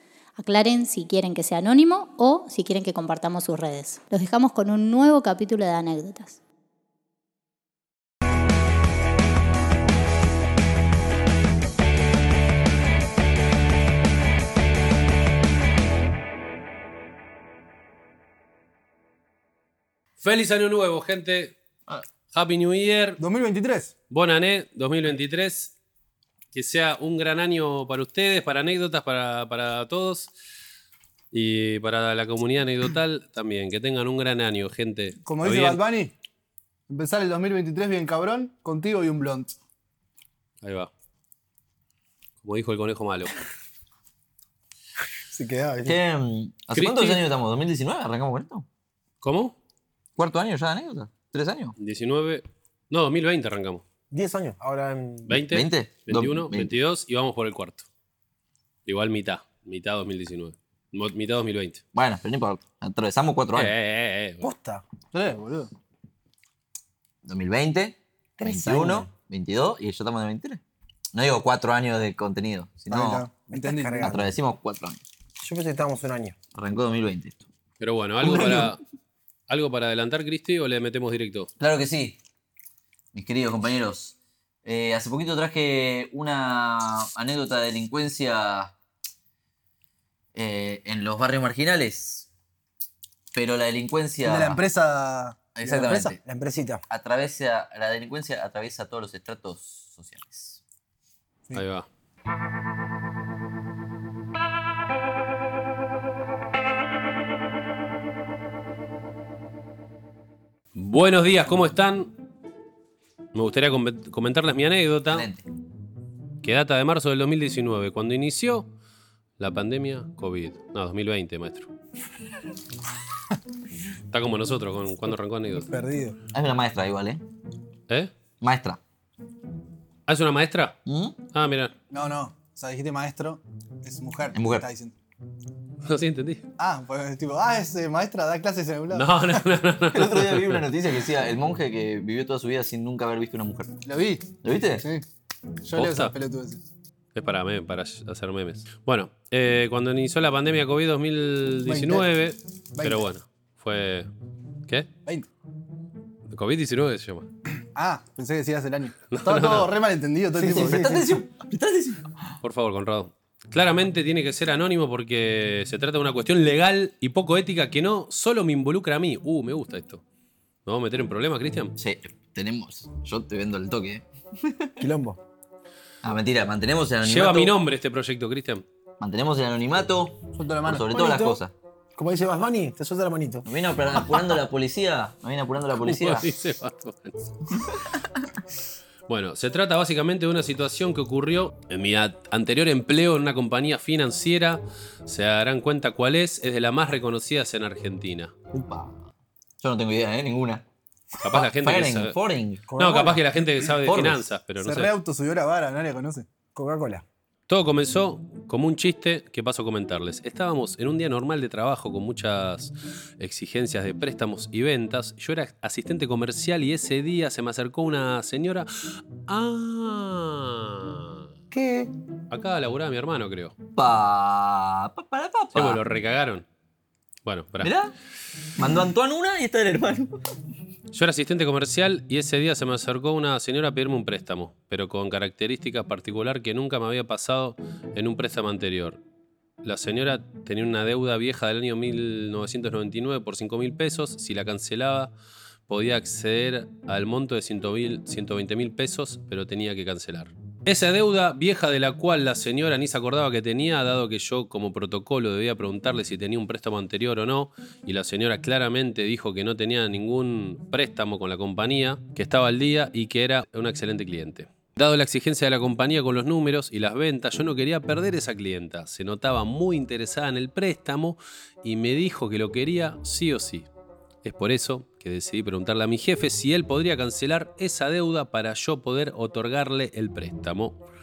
Aclaren si quieren que sea anónimo o si quieren que compartamos sus redes. Los dejamos con un nuevo capítulo de anécdotas. Feliz año nuevo, gente. Ah. Happy New Year. 2023. Bon année 2023. Que sea un gran año para ustedes, para anécdotas, para, para todos. Y para la comunidad anecdotal también. Que tengan un gran año, gente. Como ¿Está dice bien? Bad Bunny, empezar el 2023 bien cabrón, contigo y un blunt. Ahí va. Como dijo el conejo malo. Se quedaba. ¿sí? Che, ¿Hace Cristi- cuántos años estamos? ¿2019? ¿Arrancamos con esto? ¿Cómo? ¿Cuarto año ya de anécdota? ¿Tres años? 19. No, 2020 arrancamos. 10 años. Ahora en. 20, ¿Veinte? 21, Dos- veinte. 22 y vamos por el cuarto. Igual mitad. Mitad 2019. Mo- Mitad 2020. Bueno, pero no importa. Atravesamos cuatro Eh, años. eh, eh, eh. Posta. Tres, boludo. 2020, Tres 21, años. 22 y ya estamos en 23. No digo cuatro años de contenido, Ahí sino está. me estás cargando. atravesamos cuatro años. Yo pensé que estábamos un año. Arrancó 2020 esto. Pero bueno, algo para, algo para adelantar, Cristi, o le metemos directo. Claro que sí, mis queridos compañeros. Eh, hace poquito traje una anécdota de delincuencia eh, en los barrios marginales, pero la delincuencia... De la empresa. Exactamente. La empresita. Atravesa, la delincuencia atraviesa todos los estratos sociales. Ahí va. Buenos días, ¿cómo están? Me gustaría com- comentarles mi anécdota. Excelente. que data de marzo del 2019, cuando inició la pandemia COVID. No, 2020, maestro. Está como nosotros con cuando arrancó anécdota. Perdido. Hay una maestra igual, ¿eh? ¿Eh? Maestra. ¿Ah, es una maestra? ¿Mm? Ah, mira. No, no. O sea, dijiste maestro, es mujer. Es mujer. Está diciendo. No, sí, entendí. Ah, pues tipo, ah, es eh, maestra, da clases en el blog. No, no, no, no. no. El otro día vi una noticia que decía el monje que vivió toda su vida sin nunca haber visto una mujer. ¿Lo vi? ¿Lo viste? Sí. Yo leo Posta. esas pelotudeces. Es para, meme- para hacer memes. Bueno, eh, cuando inició la pandemia COVID 2019, pero bueno, fue... ¿Qué? 20. COVID-19 se llama. Ah, pensé que decías el año. Estaba todo re malentendido todo el tiempo. Prestá atención, prestá atención. Por favor, Conrado. Claramente tiene que ser anónimo porque se trata de una cuestión legal y poco ética que no solo me involucra a mí. Uh, me gusta esto. ¿Nos vamos a meter en problemas, Cristian? Sí, tenemos. Yo te vendo el toque, ¿eh? Quilombo. Ah, mentira, mantenemos el anonimato. Lleva mi nombre este proyecto, Cristian. Mantenemos el anonimato. Suelto la por mano. sobre todas las Bonito. cosas. Como dice Bad Bunny, te suelta la manito. Nos viene apura- apurando la policía. Nos viene apurando la policía. Así se va todo eso. Bueno, se trata básicamente de una situación que ocurrió en mi a- anterior empleo en una compañía financiera. Se darán cuenta cuál es. Es de las más reconocidas en Argentina. Upa. Yo no tengo idea, ¿eh? Ninguna. Capaz Ah, la gente que Foreign, sabe... foreign. No, capaz que la gente que sabe de Forbes. finanzas, pero no Se sé. re auto subió la vara, nadie la conoce. Coca-Cola. Todo comenzó como un chiste que paso a comentarles. Estábamos en un día normal de trabajo con muchas exigencias de préstamos y ventas. Yo era asistente comercial y ese día se me acercó una señora. Ah, ¿Qué? acá laburaba mi hermano, creo. Pa, pa, para, pa, Sí, pa. pues, lo recagaron. Bueno, pará. Mirá, mandó a Antoine una y está el hermano. Yo era asistente comercial y ese día se me acercó una señora a pedirme un préstamo, pero con características particular que nunca me había pasado en un préstamo anterior. La señora tenía una deuda vieja del año 1999 por 5 mil pesos. Si la cancelaba, podía acceder al monto de 120 mil pesos, pero tenía que cancelar. Esa deuda vieja de la cual la señora ni se acordaba que tenía, dado que yo como protocolo debía preguntarle si tenía un préstamo anterior o no, y la señora claramente dijo que no tenía ningún préstamo con la compañía, que estaba al día y que era una excelente cliente. Dado la exigencia de la compañía con los números y las ventas, yo no quería perder esa clienta. Se notaba muy interesada en el préstamo y me dijo que lo quería sí o sí. Es por eso que decidí preguntarle a mi jefe si él podría cancelar esa deuda para yo poder otorgarle el préstamo.